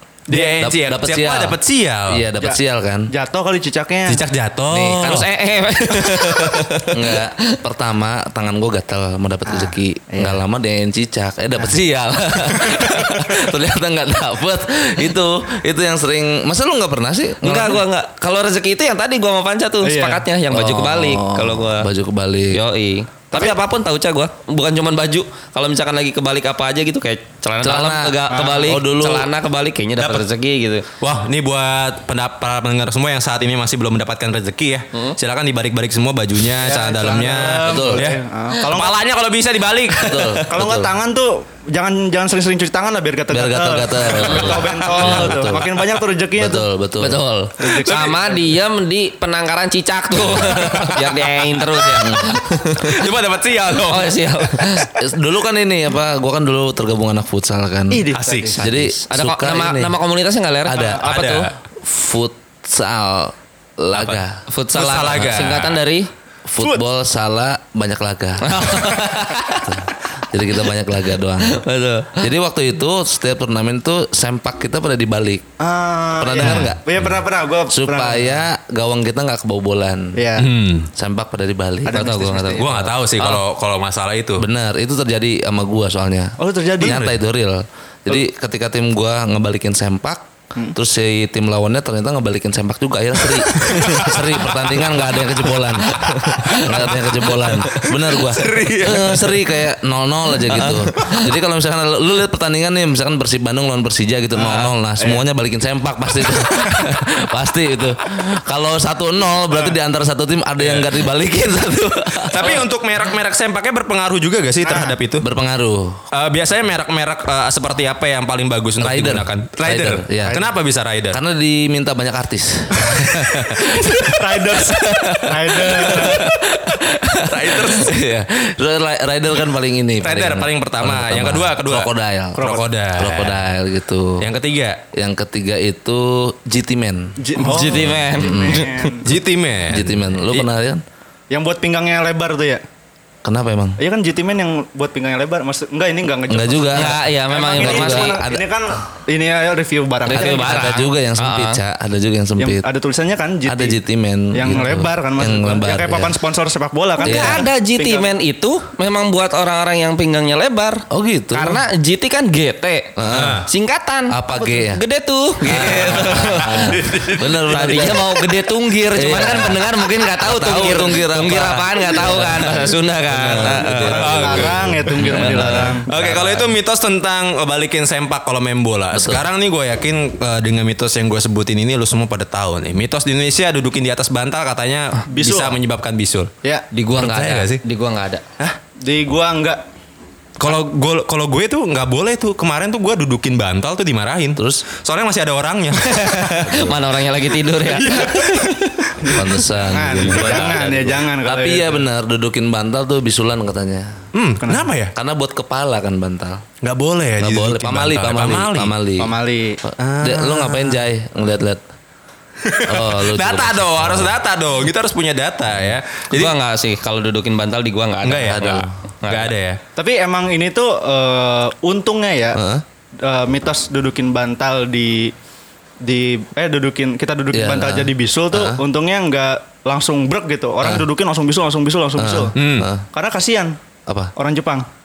di Dap- siap dapet siapa sial. dapat sial Iya, dapat Ja- sial kan? Jatuh kali cicaknya. cicak jatuh Nih, kan Terus Oh. eh eh. Enggak, pertama tangan gue gatel mau dapat Ah, rezeki. iya. Enggak lama dia yang cicak, eh dapat sial. Ternyata enggak dapat. Itu itu yang sering. Masa lu enggak pernah sih? Enggak gua enggak. Kalau rezeki itu yang tadi gua sama Panca tuh Iya. sepakatnya yang baju Oh, kebalik kalau gua. Baju kebalik. Yoi. Tapi apapun tahu cah gua, bukan cuman baju. Kalau misalkan lagi kebalik apa aja gitu kayak celana, Celana. dalam Ah. kega- kebalik, Oh, dulu. celana kebalik kayaknya dapat Dapet. rezeki gitu. Wah, ini buat pendap- para pendengar semua yang saat ini masih belum mendapatkan rezeki ya. Silakan dibalik-balik semua bajunya, celana dalamnya, Hmm. Ya, Betul. ya. Ah, Kalau kalau- kepalanya kalau bisa dibalik. Betul. Kalau nggak betul. tangan tuh jangan jangan sering-sering cuci tangan lah biar gatel Biar gatel-gatel. Bentol-bentol Iya, tuh. betul. Makin banyak tuh rezekinya tuh. Betul, betul. Betul. Sama diam di penangkaran cicak tuh. Biar diain terus ya. Hmm. Coba dapat sial dong. Oh siap. Dulu kan ini apa? Gua kan dulu tergabung anak futsal kan. Ih, di- Asik. Jadi Ada ko- suka nama ini. nama komunitasnya enggak ler? ada Apa ada. tuh? futsal laga. Futsal Futsal laga. laga. Singkatan dari Football salah banyak laga. Jadi kita banyak laga doang. Jadi waktu itu setiap turnamen tuh sempak kita pada dibalik Ah, Pernah iya. dengar nggak? Iya pernah pernah gue supaya gawang kita nggak kebobolan. Iya. Hmm. Sempak pada dibalik. Ada Nggak tahu, gua nggak tahu. Gue nggak tahu sih Ah. kalau kalau masalah itu. Bener, itu terjadi sama gua soalnya. Oh, lu terjadi? Nyata itu real. Jadi ketika tim gua ngebalikin sempak, terus si tim lawannya ternyata ngebalikin sempak juga akhirnya seri. seri pertandingan nggak ada yang kejebolan. Nggak ada yang kejebolan. Bener gua. Seri, seri kayak 0-0 aja gitu. Jadi kalau misalkan lu- lu lihat pertandingan nih misalkan Persib Bandung lawan Persija gitu 0-0 nah semuanya balikin sempak pasti itu. pasti itu. Kalau 1-0 berarti di antara satu tim ada yang nggak dibalikin satu. Tapi Ah. untuk merek-merek sempaknya berpengaruh juga gak sih terhadap itu? Berpengaruh. Eh, biasanya merek-merek eh, seperti apa yang paling bagus untuk Rider. digunakan? Rider, iya. Kenapa bisa rider? Karena diminta banyak artis. Riders. Riders. Riders. Iya. Ra- Rider kan paling ini. Rider paling pertama. Yang kedua, kedua. Crocodile. Crocodile. Crocodile gitu. Yang, Yang ketiga, ketiga itu GT Man. J- oh, GT Man. Hmm. Man. GT Man. GT Man. Lu pernah lihat? Yang buat pinggangnya lebar tuh ya? Kenapa emang? Iya kan GT Man yang buat pinggangnya lebar. Maksud enggak ini enggak ngejok. Enggak juga. Enggak, iya, ya memang Ini, Enggak informasi. juga. cuma- ini kan ini ya review barang. Ada, Review Ada- barang. ada juga yang sempit, Ah. Cak. Ada juga yang Yang sempit. ada tulisannya kan GT. Ada GT Man. Yang gitu. lebar kan mas. Yang lebar. Yang kayak iya. papan sponsor sepak bola kan. Iya. Enggak ada GT Pinggang- Man itu memang buat orang-orang yang pinggangnya lebar. Oh gitu. Karena GT kan GT. Ah. Singkatan. Apa tuh? G ya? Gede tuh. Gitu. bener Iya. bener. Iya. Tadinya mau gede tunggir, cuman Iya. kan pendengar mungkin nggak tahu Nggak tahu tunggir. tunggir Tunggir, apa. Iya. apaan nggak tahu kan bahasa Sunda kan. eh, Heeh. Dilarang ya tunggir mah dilarang. Oke, kalau itu mitos tentang eh, balikin sempak kalau main bola. Sekarang nih gue yakin eh, dengan mitos yang gue sebutin ini lu semua pada tahu nih. Mitos di Indonesia dudukin di atas bantal katanya bisul. bisa menyebabkan bisul. Ya. Di gua nggak Percaya ada. nggak sih? Di gua nggak ada. Di gua enggak. Kalau gue kalau gue tuh nggak boleh tuh kemarin tuh gue dudukin bantal tuh dimarahin terus soalnya masih ada orangnya. Mana orangnya lagi tidur ya? Iya. Pantesan. Jangan, gitu. jangan ya jangan. kalau Tapi ya benar dudukin bantal tuh bisulan katanya. Hmm, kenapa ya? Karena buat kepala kan bantal. Nggak boleh ya. Nggak boleh. didudukin Pamali, bantal. pamali, pamali. Pamali. Dek, lu ngapain Jai? Ngeliat-liat. Oh, lu Data juga. dong, harus data dong. Kita harus punya data ya. Jadi gua nggak Ah, sih. Kalau dudukin bantal di gua nggak ada. enggak ya? Nggak Enggak, enggak ada ya. Tapi emang ini tuh eh, untungnya ya Heeh. eh, mitos dudukin bantal di di eh dudukin kita dudukin Iya, bantal heeh. jadi bisul tuh untungnya nggak langsung brek gitu. Orang dudukin langsung bisul langsung bisul langsung bisul. Hah? Karena kasihan Apa? orang Jepang.